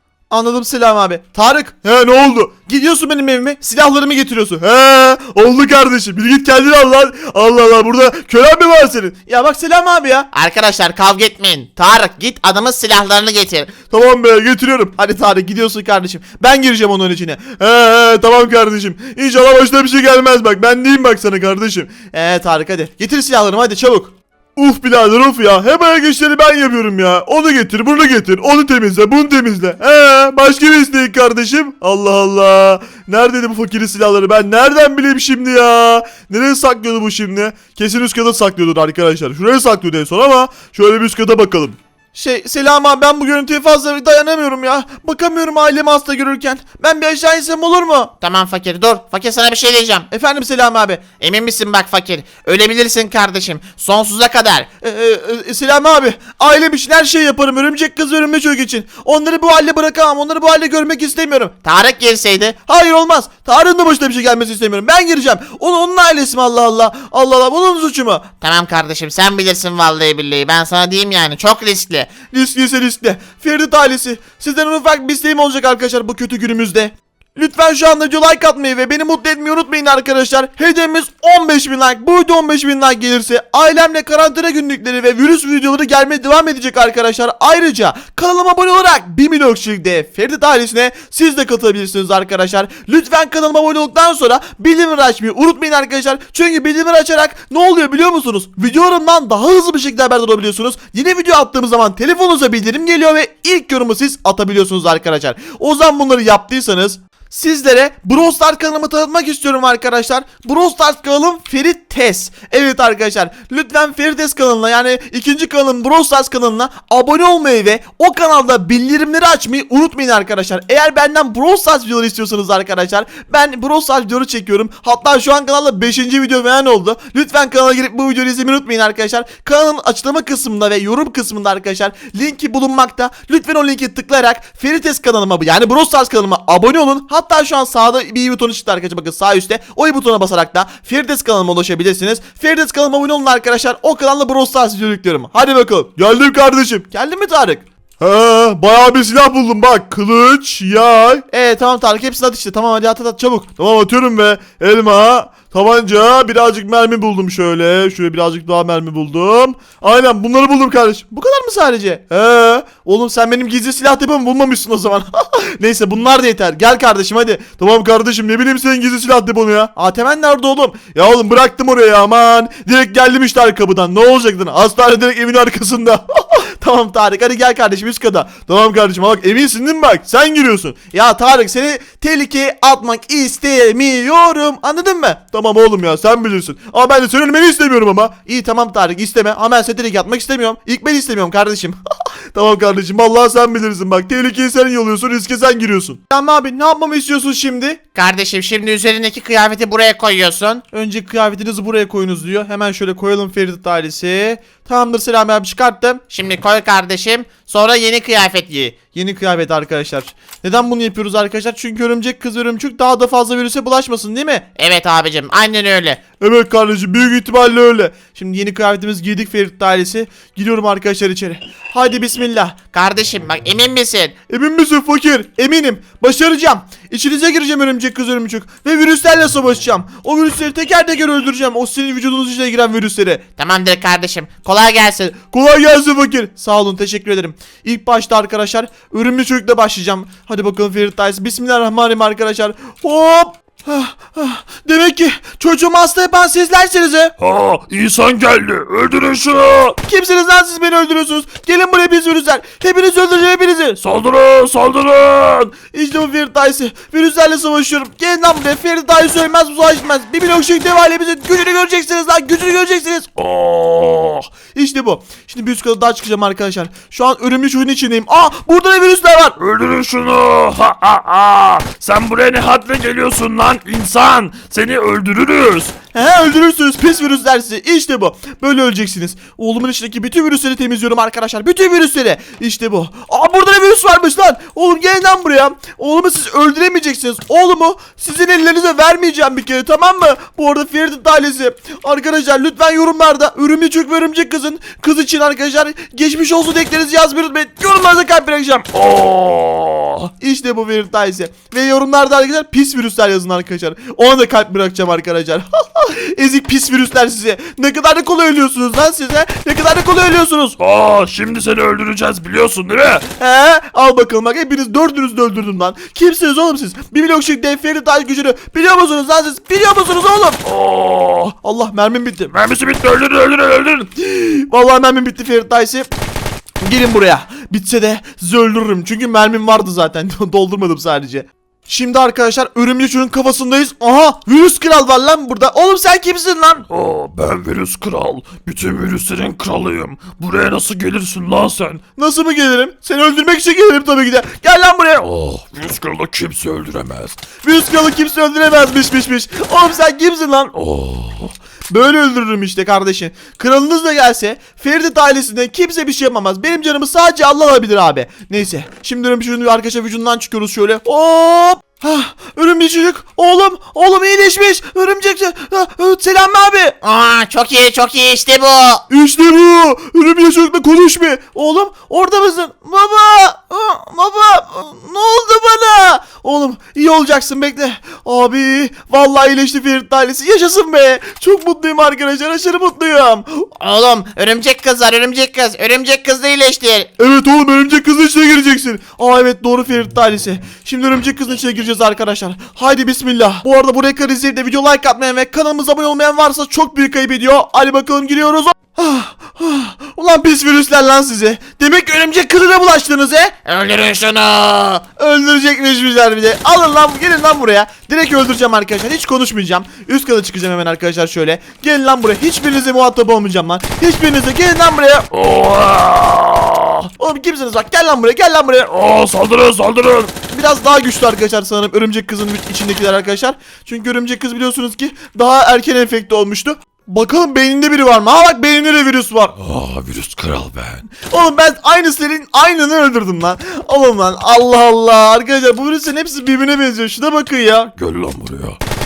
Anladım Selam abi. Tarık. He ne oldu? Gidiyorsun benim evime. Silahlarımı getiriyorsun. He oldu kardeşim. Bir git kendini al lan. Allah Allah burada kölen mi var senin? Ya bak Selam abi ya. Arkadaşlar kavga etmeyin. Tarık git adamın silahlarını getir. Tamam be getiriyorum. Hadi Tarık gidiyorsun kardeşim. Ben gireceğim onun içine. He he tamam kardeşim. İnşallah başına bir şey gelmez bak. Ben diyeyim bak sana kardeşim. He Tarık hadi. Getir silahlarımı hadi çabuk. Uf birader uf ya. Hemen geçleri ben yapıyorum ya. Onu getir bunu getir. Onu temizle bunu temizle. He başka bir isteğin kardeşim. Allah Allah. Neredeydi bu fakirin silahları ben nereden bileyim şimdi ya. Nereye saklıyordu bu şimdi? Kesin üst kata saklıyordur arkadaşlar. Şuraya saklıyordu en son ama şöyle bir üst kata bakalım. Şey Selam abi ben bu görüntüye fazla dayanamıyorum ya. Bakamıyorum ailemi hasta görürken. Ben bir aşağı insem olur mu? Tamam fakir dur. Fakir sana bir şey diyeceğim. Efendim Selam abi. Emin misin bak fakir? Ölebilirsin kardeşim. Sonsuza kadar. Ee, e, Selam abi. Ailem için her şeyi yaparım. Örümcek kız ve örümcek çocuk için. Onları bu halde bırakamam. Onları bu halde görmek istemiyorum. Tarık girseydi. Hayır olmaz. Tarık'ın da başına bir şey gelmesi istemiyorum. Ben gireceğim. Onu onun ailesi mi Allah Allah. Allah Allah bunun suçu mu? Tamam kardeşim sen bilirsin vallahi billahi. Ben sana diyeyim yani çok riskli. Riskli ise riskli. Feridit ailesi. Sizden ufak bir isteğim olacak arkadaşlar bu kötü günümüzde. Lütfen şu anda video like atmayı ve beni mutlu etmeyi unutmayın arkadaşlar. Hedefimiz 15 bin like. Bu video 15 bin like gelirse ailemle karantina günlükleri ve virüs videoları gelmeye devam edecek arkadaşlar. Ayrıca kanalıma abone olarak 1 milyon kişilikte Feridit ailesine siz de katılabilirsiniz arkadaşlar. Lütfen kanalıma abone olduktan sonra bildirimleri açmayı unutmayın arkadaşlar. Çünkü bildirimleri açarak ne oluyor biliyor musunuz? Videolarımdan daha hızlı bir şekilde haberdar olabiliyorsunuz. Yeni video attığımız zaman telefonunuza bildirim geliyor ve ilk yorumu siz atabiliyorsunuz arkadaşlar. O zaman bunları yaptıysanız Sizlere Brawl Stars kanalımı tanıtmak istiyorum arkadaşlar. Brawl Stars kanalım Ferit Tes. Evet arkadaşlar lütfen Ferit Tes kanalına yani ikinci kanalım Brawl Stars kanalına abone olmayı ve o kanalda bildirimleri açmayı unutmayın arkadaşlar. Eğer benden Brawl Stars videoları istiyorsanız arkadaşlar ben Brawl Stars videoları çekiyorum. Hatta şu an kanalda 5. video falan oldu. Lütfen kanala girip bu videoyu izlemeyi unutmayın arkadaşlar. Kanalın açıklama kısmında ve yorum kısmında arkadaşlar linki bulunmakta. Lütfen o linki tıklayarak Ferites kanalıma yani Brawl Stars kanalıma abone olun. Hatta şu an sağda bir i butonu çıktı arkadaşlar bakın sağ üstte. O butona basarak da Ferites kanalıma ulaşabilirsiniz. Ferites kanalıma abone olun arkadaşlar. O kanalda Brawl Stars video yüklüyorum. Hadi bakalım. Geldim kardeşim. Geldin mi Tarık? He bayağı bir silah buldum bak kılıç yay. Evet tamam Tarık hepsini at işte tamam hadi at at, at çabuk. Tamam atıyorum be elma tabanca birazcık mermi buldum şöyle şöyle birazcık daha mermi buldum. Aynen bunları buldum kardeşim. Bu kadar mı sadece? He oğlum sen benim gizli silah depamı bulmamışsın o zaman. Neyse bunlar da yeter gel kardeşim hadi. Tamam kardeşim ne bileyim senin gizli silah deponu ya. Atemen nerede oğlum? Ya oğlum bıraktım oraya aman. Direkt geldim işte arka kapıdan ne olacaktın? Hastane direkt evin arkasında. tamam Tarık hadi gel kardeşim üst kata. Tamam kardeşim bak eminsin değil mi bak sen giriyorsun. Ya Tarık seni tehlikeye atmak istemiyorum anladın mı? Tamam oğlum ya sen bilirsin. Ama ben de senin ölmeni istemiyorum ama. İyi tamam Tarık isteme ama ben seni tehlikeye atmak istemiyorum. İlk ben istemiyorum kardeşim. tamam kardeşim vallahi sen bilirsin bak tehlikeyi sen yoluyorsun riske sen giriyorsun. Tamam abi ne yapmamı istiyorsun şimdi? Kardeşim şimdi üzerindeki kıyafeti buraya koyuyorsun. Önce kıyafetinizi buraya koyunuz diyor. Hemen şöyle koyalım Ferit ailesi. Tamamdır Selam abi çıkarttım. Şimdi koy kardeşim. Sonra yeni kıyafet giy. Yeni kıyafet arkadaşlar. Neden bunu yapıyoruz arkadaşlar? Çünkü örümcek kız ve örümcek daha da fazla virüse bulaşmasın değil mi? Evet abicim aynen öyle. Evet kardeşim büyük ihtimalle öyle. Şimdi yeni kıyafetimizi giydik Ferit ailesi. Gidiyorum arkadaşlar içeri. Haydi bismillah. Kardeşim bak emin misin? Emin misin fakir? Eminim. Başaracağım. İçinize gireceğim örümcek kız örümcek. Ve virüslerle savaşacağım. O virüsleri teker teker öldüreceğim. O senin vücudunuz içine giren virüsleri. Tamamdır kardeşim. Kolay gelsin. Kolay gelsin fakir. Sağ olun teşekkür ederim. İlk başta arkadaşlar örümlü çocukla başlayacağım. Hadi bakalım Ferit Dayısı. Bismillahirrahmanirrahim arkadaşlar. Hop. Ah, ah. Demek ki çocuğumu hasta yapan sizlersiniz he. Ha insan geldi öldürün şunu. Kimsiniz lan siz beni öldürüyorsunuz. Gelin buraya biz virüsler. Hepinizi öldüreceğim hepinizi. Saldırın saldırın. İşte bu Ferit Dayısı. Virüslerle savaşıyorum. Gelin lan buraya. Ferit Dayısı ölmez bu savaşmaz. Bir milyon kişilik dev ailemizin gücünü göreceksiniz lan. Gücünü göreceksiniz. Oh. İşte bu. Şimdi bir üst kata daha çıkacağım arkadaşlar. Şu an ölümlü çocuğun içindeyim. Aa burada da virüsler var. Öldürün şunu. Ha ha ha. Sen buraya ne hadle geliyorsun lan insan. Seni öldürürüz. He öldürürsünüz pis virüsler sizi. İşte bu. Böyle öleceksiniz. Oğlumun içindeki bütün virüsleri temizliyorum arkadaşlar. Bütün virüsleri. İşte bu. Aa burada da virüs varmış lan. Oğlum gelin lan buraya. Oğlumu siz öldüremeyeceksiniz. Oğlumu sizin ellerinize vermeyeceğim bir kere tamam mı? Bu arada Ferit ailesi. Arkadaşlar lütfen yorumlarda örümcek çocuk ve örümcek kızın kız için arkadaşlar geçmiş olsun eklerinizi yazmayı unutmayın. Yorumlarda kalp bırakacağım. Oh. İşte bu Ferit ailesi. Ve yorumlarda arkadaşlar pis virüsler yazın arkadaşlar. Ona da kalp bırakacağım arkadaşlar. Ezik pis virüsler size. Ne kadar da kolay ölüyorsunuz lan size. Ne kadar da kolay ölüyorsunuz. Aa şimdi seni öldüreceğiz biliyorsun değil mi? He al bakalım bak hepiniz dördünüz de öldürdüm lan. Kimsiniz oğlum siz? Bir milyon kişilik dev Ay gücünü biliyor musunuz lan siz? Biliyor musunuz oğlum? Oh. Allah mermim bitti. Mermisi bitti öldürün öldürün öldürün. Vallahi mermim bitti Ferit Dayısı. Gelin buraya. Bitse de sizi öldürürüm. Çünkü mermim vardı zaten. Doldurmadım sadece. Şimdi arkadaşlar örümcek çocuğun kafasındayız. Aha virüs kral var lan burada. Oğlum sen kimsin lan? Aa, ben virüs kral. Bütün virüslerin kralıyım. Buraya nasıl gelirsin lan sen? Nasıl mı gelirim? Seni öldürmek için gelirim tabii ki de. Gel lan buraya. Oh, kralı kimse öldüremez. Kralı kimse öldüremezmiş miş miş. Oğlum sen kimsin lan? Oh, Böyle öldürürüm işte kardeşim. Kralınız da gelse Feridit ailesinden kimse bir şey yapamaz. Benim canımı sadece Allah alabilir abi. Neyse. Şimdi çocuğun arkadaşlar vücudundan çıkıyoruz şöyle. Hop. Hah, örümcek çocuk. Oğlum. Oğlum iyileşmiş. Örümcek. Ha, Selam abi. Aa çok iyi çok iyi işte bu. İşte bu. Örümcek çocukla konuş bir. Oğlum orada mısın? Baba. Baba. Ne oldu bana? Oğlum iyi olacaksın bekle. Abi vallahi iyileşti Ferit ailesi. Yaşasın be. Çok mutluyum arkadaşlar. Aşırı mutluyum. Oğlum örümcek kız var örümcek kız. Örümcek kız da iyileştir. Evet oğlum örümcek kızın içine gireceksin. Aa evet doğru Ferit ailesi. Şimdi örümcek kızın içine gireceğiz arkadaşlar. Haydi bismillah. Bu arada buraya kadar izleyip de video like atmayan ve kanalımıza abone olmayan varsa çok büyük ayıp ediyor. Hadi bakalım giriyoruz. Ah, ah. Ulan pis virüsler lan size. Demek örümcek kızına bulaştınız he? Öldürün şunu. Öldürecekmiş bizler bir de. Alın lan gelin lan buraya. Direkt öldüreceğim arkadaşlar. Hiç konuşmayacağım. Üst kata çıkacağım hemen arkadaşlar şöyle. Gelin lan buraya. Hiçbirinize muhatap olmayacağım lan. Hiçbirinize gelin lan buraya. oh, Oğlum kimsiniz bak gel lan buraya gel lan buraya. oh, saldırın saldırın. Biraz daha güçlü arkadaşlar sanırım örümcek kızın içindekiler arkadaşlar. Çünkü örümcek kız biliyorsunuz ki daha erken enfekte olmuştu. Bakalım beyninde biri var mı? Ha bak beyninde de virüs var. Ah, virüs kral ben. Oğlum ben aynı senin aynını öldürdüm lan. Oğlum lan Allah Allah. Arkadaşlar bu virüslerin hepsi birbirine benziyor. Şuna bakın ya. Gel lan buraya.